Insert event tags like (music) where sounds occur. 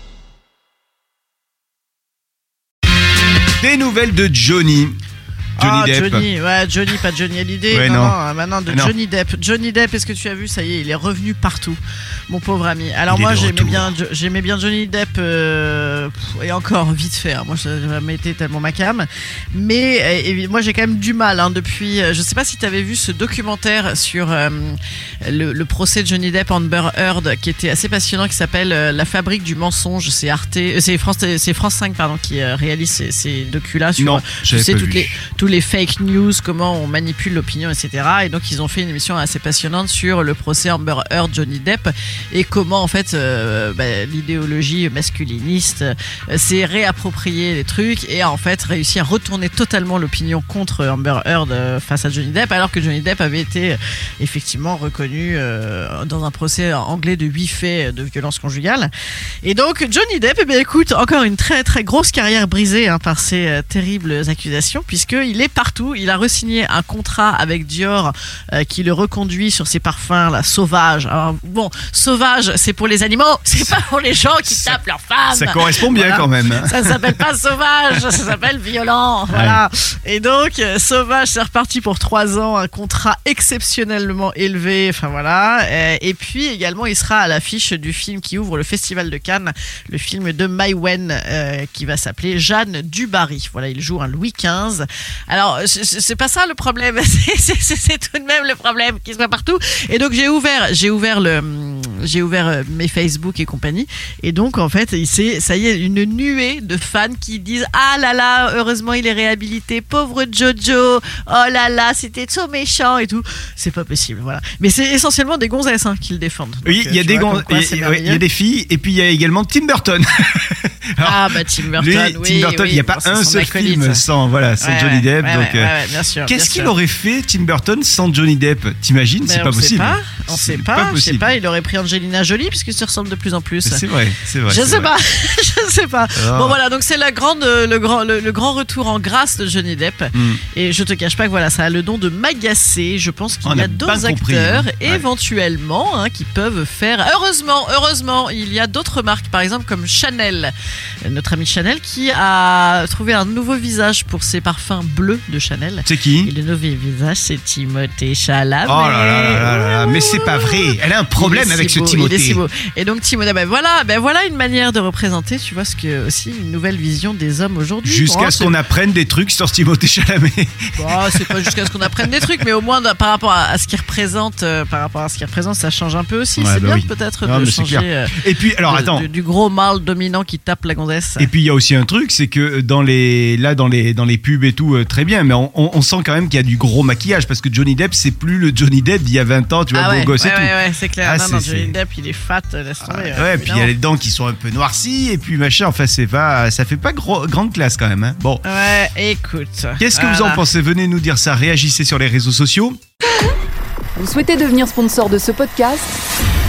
Des nouvelles de Johnny. Johnny ah, Depp. Johnny, ouais, Johnny, pas Johnny Hallyday. Ouais, non, non. non, euh, maintenant de Non. Johnny Depp. Johnny Depp, est-ce que tu as vu Ça y est, il est revenu partout, mon pauvre ami. Alors Il est moi, de j'aimais retour. bien, Jo- j'aimais bien Johnny Depp euh, pff, et encore vite fait. hein. Moi, ça n'a jamais été tellement ma cam. Mais euh, et moi, j'ai quand même du mal hein, depuis. euh, Je sais pas si tu avais vu ce documentaire sur euh, le, le procès de Johnny Depp Amber Heard, qui était assez passionnant, qui s'appelle euh, La Fabrique du mensonge. C'est Arte, euh, c'est France, c'est France 5 pardon qui euh, réalise ces, ces docus là sur Non, tu j'avais sais, pas toutes vu. les, tous les fake news, comment on manipule l'opinion, etc. Et donc, ils ont fait une émission assez passionnante sur le procès Amber Heard, Johnny Depp, et comment, en fait, euh, bah, l'idéologie masculiniste euh, s'est réappropriée les trucs et a, en fait, réussi à retourner totalement l'opinion contre Amber Heard euh, face à Johnny Depp, alors que Johnny Depp avait été euh, effectivement reconnu euh, dans un procès anglais de huit faits de violence conjugale. Et donc Johnny Depp, eh bien, écoute, encore une très très grosse carrière brisée hein, par ces euh, terribles accusations, puisqu'il est partout. Il a re-signé un contrat avec Dior euh, qui le reconduit sur ses parfums là, sauvages. Alors, bon, sauvage, c'est pour les animaux, c'est pas pour les gens qui ça- tapent leurs femmes. Ça correspond bien Ah bah, Voilà. quand même. hein. Ça s'appelle pas sauvage, ça s'appelle violent. Voilà. Et donc, euh, sauvage, c'est reparti pour trois ans, un contrat exceptionnellement élevé. Enfin voilà. Euh, Et puis également, il sera à l'affiche du film qui ouvre le Festival de Cannes, le film de Mai Wen, euh, qui va s'appeler Jeanne Dubarry. Voilà, il joue un Louis XV. Alors, c'est- c'est c'est pas ça le problème. (laughs) C'est- c'est- C'est c'est tout de même le problème qui soit partout. Et donc, j'ai ouvert, j'ai ouvert le, hum, j'ai ouvert euh, mes Facebook et compagnie. Et donc, en fait, il s'est- ça y est, une nuée de fans qui disent Ah là là, heureusement, il est réhabilité, pauvre Jojo, oh là là, c'était trop méchant et tout. C'est pas possible, voilà. Mais c'est essentiellement des gonzesses hein, qui le défendent. Donc, Oui, il y, euh, a tu des vois, grands- comme quoi, il y a- ouais, c'est il y a merveilleux. des filles et puis il y a également Tim Burton. Ah bah Tim Burton, Lui, oui. Tim Burton, oui, il n'y a pas bon, c'est un son seul acolyte, film ça. sans voilà, sans Ouais, Johnny ouais, Depp. ouais, donc, ouais, euh, ouais, bien sûr, bien qu'est-ce qu'il sûr. aurait fait Tim Burton sans Johnny Depp T'imagines Ben, C'est pas on sait possible. pas, on C'est sait pas, pas je sais possible. pas, il aurait pris Angelina Jolie puisqu'il se ressemble de plus en plus. C'est vrai, c'est vrai. je c'est sais vrai. pas, je sais pas. Ah. Bon voilà, donc c'est la grande, euh, le grand, le, le grand retour en grâce de Johnny Depp. Hmm. Et je te cache pas que voilà, ça a le don de m'agacer. Je pense On qu'il y a a bien d'autres compris, acteurs hein. Ouais. éventuellement hein, qui peuvent faire. Heureusement, heureusement, il y a d'autres marques, par exemple comme Chanel, Euh, notre ami Chanel, qui a trouvé un nouveau visage pour ses parfums bleus de Chanel. C'est qui Et le nouveau visage, c'est Timothée Chalamet. Oh là là là là là, mais c'est pas vrai. Elle a un problème Il est avec si ce beau, Timothée. il est si beau. Et donc Timothée, ben voilà, ben voilà une manière de représenter, tu vois, ce que aussi une nouvelle vision des hommes aujourd'hui. Jusqu'à Bon, ce Hein, c'est- qu'on apprenne des trucs sur Timothée Chalamet. Bon, c'est pas jusqu'à ce qu'on apprenne des trucs, mais au moins par rapport à, à ce qu'il représente, euh, par rapport à ce qu'il représente, ça change un peu aussi. Ouais, c'est bah bien oui. peut-être Non, de mais c'est changer. clair. euh, Et puis, alors de- attends. du, du gros mâle dominant qui tape la gonzesse. Et puis il y a aussi un truc, c'est que dans les, là dans les, dans les pubs et tout, euh, très bien, mais on, on- on sent quand même qu'il y a du gros maquillage parce que Johnny Depp, c'est plus le Johnny Depp d'il y a 20 ans, tu vois, ah bah, beau ouais, gosse ouais, et tout. ouais, ouais, c'est clair. Ah, non, non, c'est- Johnny c'est- Depp, il est fat, euh, laisse tomber. Ouais, euh, ouais, puis il y a évidemment. les dents qui sont un peu noircies et puis machin. Enfin, c'est pas, ça fait pas gros- grande classe quand même. hein. Bon, Ouais, écoute. qu'est-ce que vous Voilà. en pensez Venez nous dire ça. Réagissez sur les réseaux sociaux. Vous souhaitez devenir sponsor de ce podcast